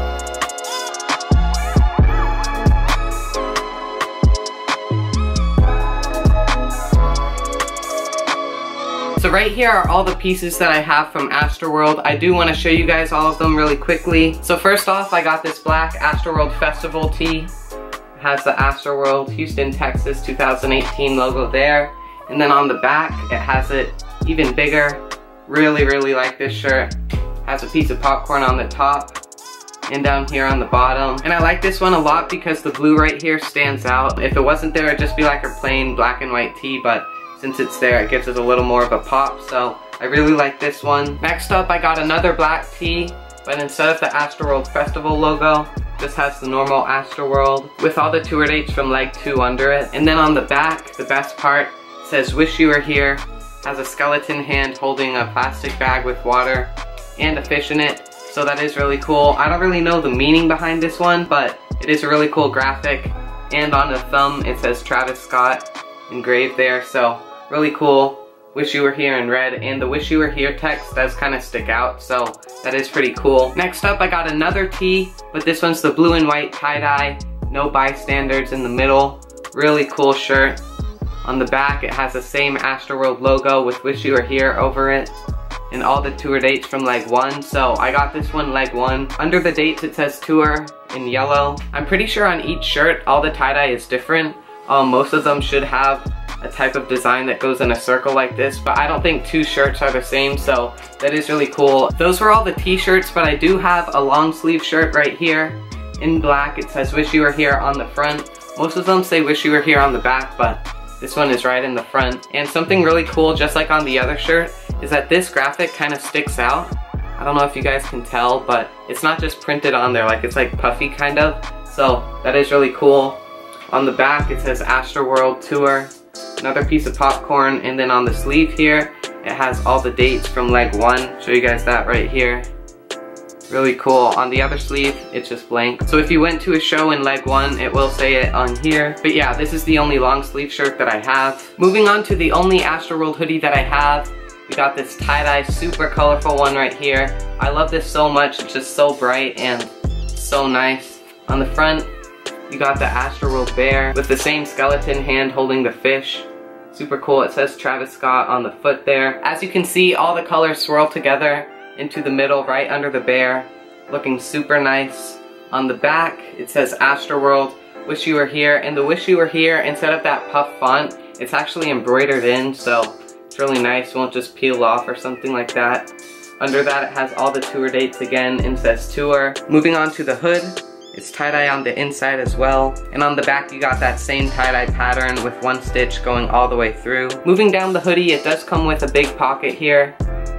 Right here are all the pieces that I have from Astroworld. I do want to show you guys all of them really quickly. So first off, I got this black Astroworld Festival tee. It has the Astroworld Houston, Texas 2018 logo there. And then on the back, it has it even bigger. Really, really like this shirt. Has a piece of popcorn on the top and down here on the bottom. And I like this one a lot because the blue right here stands out. If it wasn't there, it'd just be like a plain black and white tee, but since it's there, it gives it a little more of a pop, so I really like this one. Next up, I got another black tee, but instead of the Astroworld Festival logo, this has the normal Astroworld with all the tour dates from leg 2 under it. And then on the back, the best part, says wish you were here, has a skeleton hand holding a plastic bag with water and a fish in it. So that is really cool. I don't really know the meaning behind this one, but it is a really cool graphic. And on the thumb, it says Travis Scott engraved there, so really cool. Wish you were here in red, and the wish you were here text does kind of stick out, so that is pretty cool. Next up, I got another tee, but this one's the blue and white tie-dye, no bystanders in the middle. Really cool shirt. On the back, it has the same Astroworld logo with wish you were here over it and all the tour dates from leg one. So I got this one leg one. Under the dates it says tour in yellow. I'm pretty sure on each shirt all the tie-dye is different. Um, most of them should have a type of design that goes in a circle like this, but I don't think two shirts are the same, so that is really cool. Those were all the t-shirts, but I do have a long sleeve shirt right here in black. It says wish you were here on the front. Most of them say wish you were here on the back, but this one is right in the front. And something really cool, just like on the other shirt, is that this graphic kind of sticks out. I don't know if you guys can tell, but it's not just printed on there, like it's like puffy kind of. So that is really cool. On the back, it says Astroworld Tour another piece of popcorn, and then on the sleeve here, it has all the dates from leg one. Show you guys that right here. Really cool. On the other sleeve, it's just blank. So if you went to a show in leg one, it will say it on here. But yeah, this is the only long sleeve shirt that I have. Moving on to the only Astroworld hoodie that I have. We got this tie-dye super colorful one right here. I love this so much. It's just so bright and so nice. On the front, you got the Astroworld bear with the same skeleton hand holding the fish. Super cool. It says Travis Scott on the foot there. As you can see, all the colors swirl together into the middle right under the bear. Looking super nice. On the back, it says Astroworld, wish you were here. And the wish you were here, instead of that puff font, it's actually embroidered in, so it's really nice. Won't just peel off or something like that. Under that, it has all the tour dates again and says tour. Moving on to the hood, it's tie-dye on the inside as well. And on the back you got that same tie-dye pattern with one stitch going all the way through. Moving down the hoodie, it does come with a big pocket here,